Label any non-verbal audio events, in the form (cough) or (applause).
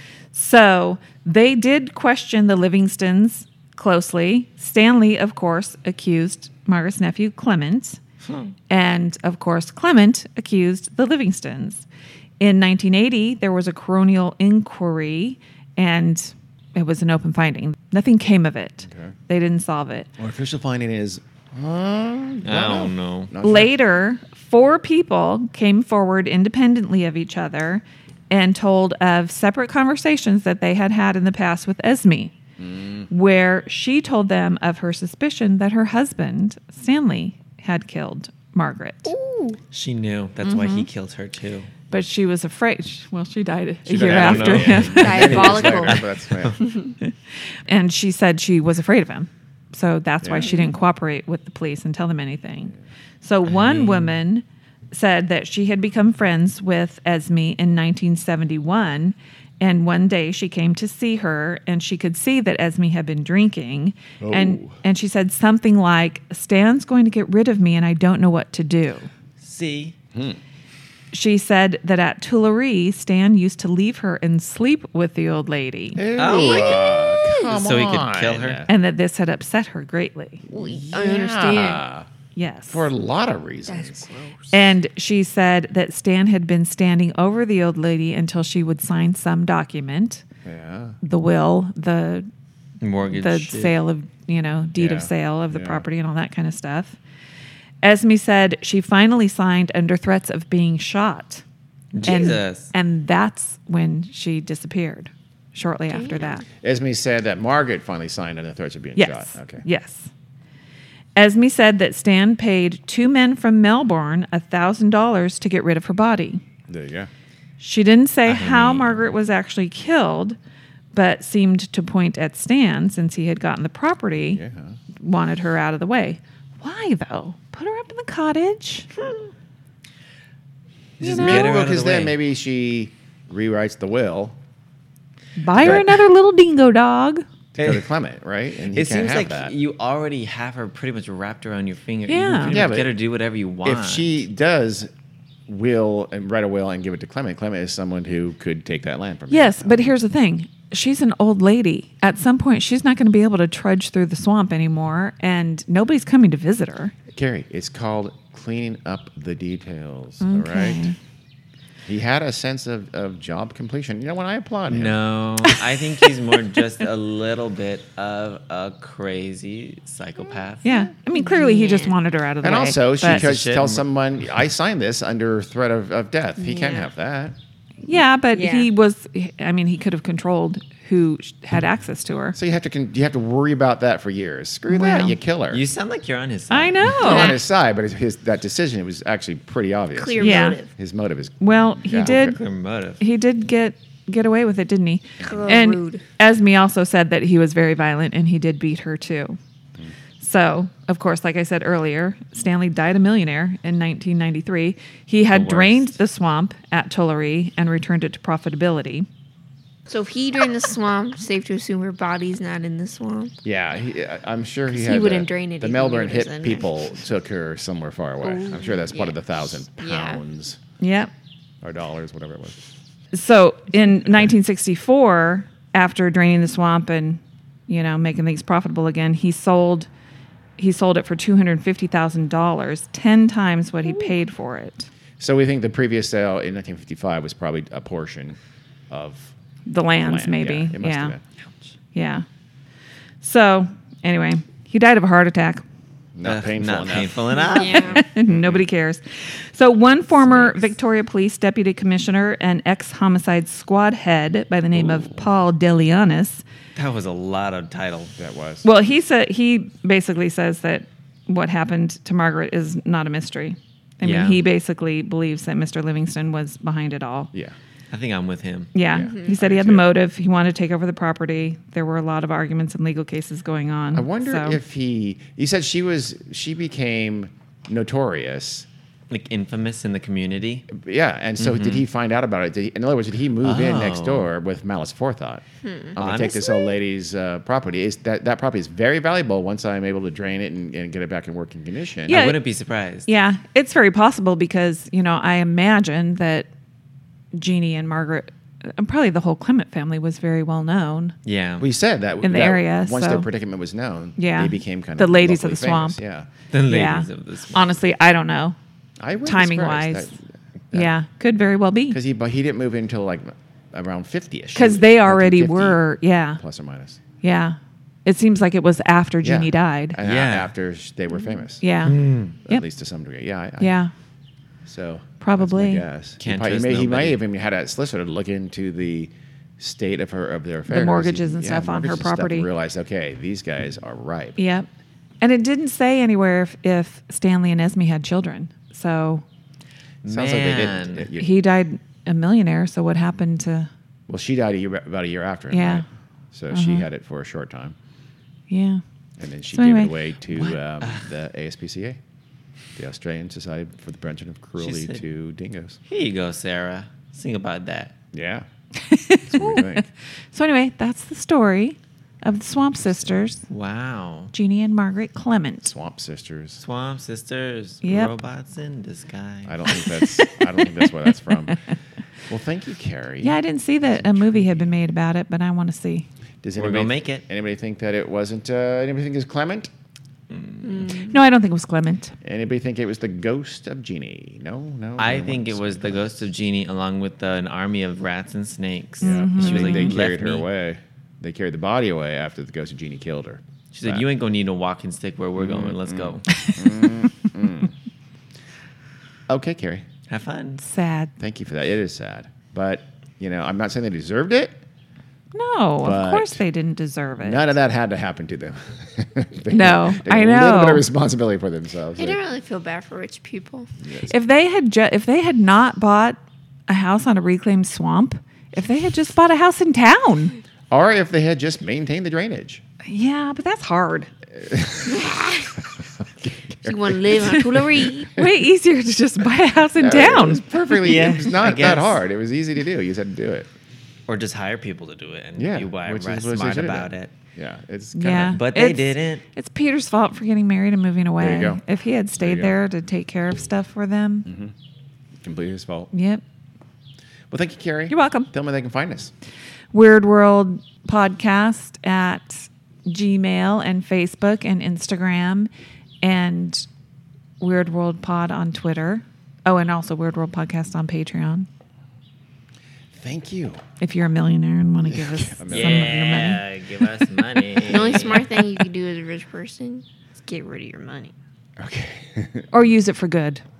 So they did question the Livingstons closely. Stanley, of course, accused Margaret's nephew, Clement. Hmm. And of course, Clement accused the Livingstons. In 1980, there was a coronial inquiry, and it was an open finding. Nothing came of it. Okay. They didn't solve it. Our official finding is. Uh, I I don't know. Later, four people came forward independently of each other and told of separate conversations that they had had in the past with Esme, where she told them of her suspicion that her husband, Stanley, had killed Margaret. She knew. That's why he Mm-hmm. killed her too. But she was afraid. She- Well, she died a She year died- I don't after know. (laughs) him. Diabolical. and she said she was afraid of him. So that's why Yeah. she didn't cooperate with the police and tell them anything. So one woman said that she had become friends with Esme in 1971. And one day she came to see her and she could see that Esme had been drinking. And, Oh. and she said something like, Stan's going to get rid of me and I don't know what to do. See, She said that at Tuileries, Stan used to leave her and sleep with the old lady. Oh, oh, come So he could kill on. her? and that this had upset her greatly. I understand. Yeah, Yes. for a lot of reasons. and she said that Stan had been standing over the old lady until she would sign some document, Yeah. the will, the mortgage. the shit. sale of, you know, deed of Yeah. sale of the Yeah. property and all that kind of stuff. Esme said she finally signed under threats of being shot. And- Jesus. And, that's when she disappeared. shortly after Damn. that. Esme said that Margaret finally signed under threats of being Yes. shot. Okay. Yes. Esme said that Stan paid two men from Melbourne $1,000 to get rid of her body. There you go. She didn't say how Margaret was actually killed, but seemed to point at Stan since he had gotten the property, Yeah. wanted her out of the way. Why though? Put her up in (laughs) the cottage. Just know? get her out of Because the way. then maybe she rewrites the will Buy her That- another little dingo dog. to go to Clement, right? And he it can't seems have like that. you already have her pretty much wrapped around your finger. Yeah. You can pretty Yeah, much but get her to do whatever you want. if she does will and write a will and give it to Clement, Clement is someone who could take that land from you. Yes, but here's the thing. She's an old lady. At some point, she's not going to be able to trudge through the swamp anymore, and nobody's coming to visit her. Carrie, it's called cleaning up the details. All right. He had a sense of, of job completion. You know, when I applaud him, (laughs) No, I think he's more just a little bit of a crazy psychopath. Yeah. I mean, clearly, he just Yeah. wanted her out of the and way. also she but- could Shit. tell someone, I signed this under threat of, of death. He can't Yeah. have that. Yeah, but Yeah. he was, I mean, he could have controlled who sh- had access to her. So you have to con- you have to worry about that for years. Screw Well. that, you kill her. You sound like you're on his side. I You're on know. his side, but his, his that decision was actually pretty obvious. Clear Yeah. motive. His motive is Well, he Yeah. did. Clear motive. He did get get away with it, didn't he? Oh, and rude. Esme also said that he was very violent and he did beat her too. So, of course, like I said earlier, Stanley died a millionaire in 1993. He had The drained worst. the swamp at Tulare and returned it to profitability. So if he drained the swamp, safe to assume her body's not in the swamp. Yeah, he, I- I'm sure he 'Cause had. he wouldn't the- drain it The if he Melbourne knew it hit was in there. people (laughs) took her somewhere far away. I'm sure that's part of the thousand Yeah. pounds Yep. or dollars, whatever it was. So in 1964, after draining the swamp and you know making things profitable again, he sold he sold it for two hundred fifty thousand dollars, ten times what he paid for it. So we think the previous sale in 1955 was probably a portion of The lands, land. maybe, Yeah, it yeah, must yeah. have been. So anyway, he died of a heart attack. (laughs) Not That's painful Not enough. painful enough. (laughs) Yeah. Nobody cares. So, one former Snakes. Victoria Police Deputy Commissioner and ex homicide squad head by the name of Paul DeLeonis That was a lot of title. That was. Well, he said he basically says that what happened to Margaret is not a mystery. I Yeah. mean, he basically believes that Mr. Livingston was behind it all. yeah. I think I'm with him. Yeah, Mhm. he said he I had do the too. motive. He wanted to take over the property. There were a lot of arguments and legal cases going on. I wonder so- if he. You said she was. She became notorious. Like infamous in the community. Yeah, and so did he find out about it? Did he, in other words, did he move in next Mm-hmm. Oh. door with malice forethought? Hmm. I'm gonna take this Honestly? old lady's uh, property. It's, that that property is very valuable once I'm able to drain it and, and get it back in working condition. Yeah. I wouldn't be surprised. Yeah, it's very possible because you know I imagine that Jeannie and Margaret, and probably the whole Clement family, was very well known. Yeah. we said that In the that area, Once their so- predicament was known, Yeah. they became kind The of ladies of locally the famous. swamp. Yeah, the yeah, Um, ladies of this. honestly, I don't know I wouldn't be timing surprised wise. that- yeah, could very well be. because he but he didn't move in until like around fifty ish. because they already were yeah plus or minus. yeah it seems like it was after jeannie died Mm-hmm. and a- Yeah. after sh- they were famous. yeah Hmm. at Yep. least to some degree. Yeah, I, I, yeah So that's my Probably. guess. Can't he, probably- trust he may, he nobody. may have even had a solicitor look into the state of her of their affairs, mortgages He- and stuff on her mortgages and property. And realized, okay, these guys are ripe. yep and it didn't say anywhere if, if stanley and esme had children so Sounds like they Man. didn't. You- he died a millionaire so what happened to well, she died a year, about a year after him. Yeah. right? So she had it for a short time, yeah and then she So gave anyway, it away to um, the ASPCA, the Australian Society for the Prevention of Cruelty said- to Dingoes. Here you go, Sarah. Sing about that. Yeah. That's what (laughs) we think. so anyway that's the story of the swamp sisters Wow. jeannie and margaret clement Swamp Sisters. Swamp Sisters, Yep. robots in disguise. I don't think that's. I don't think that's where that's (laughs) from. Well, thank you, Carrie. yeah i didn't see that a movie had been made about it but i want to see Does We're anybody gonna make it. Anybody think that it wasn't? Uh, anybody think it was Clement? no i don't think it was clement Anybody think it was the ghost of Genie? No, no. I no think it one's- was the ghost of Genie along with uh, an army of rats and snakes. Yeah, and She was they, like, they "You carried left her me." away. They carried the body away after the ghost of Genie killed her. She said, "You ain't gonna need a walking stick where we're Mm-hmm. going. Let's go. Okay, Carrie. (laughs) Have fun." sad Thank you for that. It is sad, but you know, I'm not saying they deserved it. No, But- of course they didn't deserve it. None of that had to happen to (laughs) them. They No, took I A little bit know. of responsibility for themselves. I They- don't really feel bad for rich people. If they had ju- if they had not bought a house on a reclaimed swamp, if they had just bought a house in town. or if they had just maintained the drainage. Yeah, but that's hard. You want to live on Tuileries. (laughs) Way easier to just buy a house in It town. was perfectly. (laughs) Yeah, it was I not that guess. hard. It was easy to do. You just had to do it. Or just hire people to do it, and Yeah, you were which is what they smart should've about done. it. Yeah, it's kind Yeah, of But they It's- didn't. It's Peter's fault for getting married and moving away. go. If he had stayed go. Mm-hmm. there, to take care of stuff for them, completely his fault. yep. Well, thank you, Carrie. You're welcome. Tell me they can find us. Weird World Podcast at Gmail and Facebook and Instagram and Weird World Pod on Twitter. Oh, and also Weird World Podcast on Patreon. Thank you. If you're a millionaire and want to (laughs) give us some of your money. Yeah, give us money. The only smart thing you can do as a rich person is get rid of your money Okay. Or use it for good.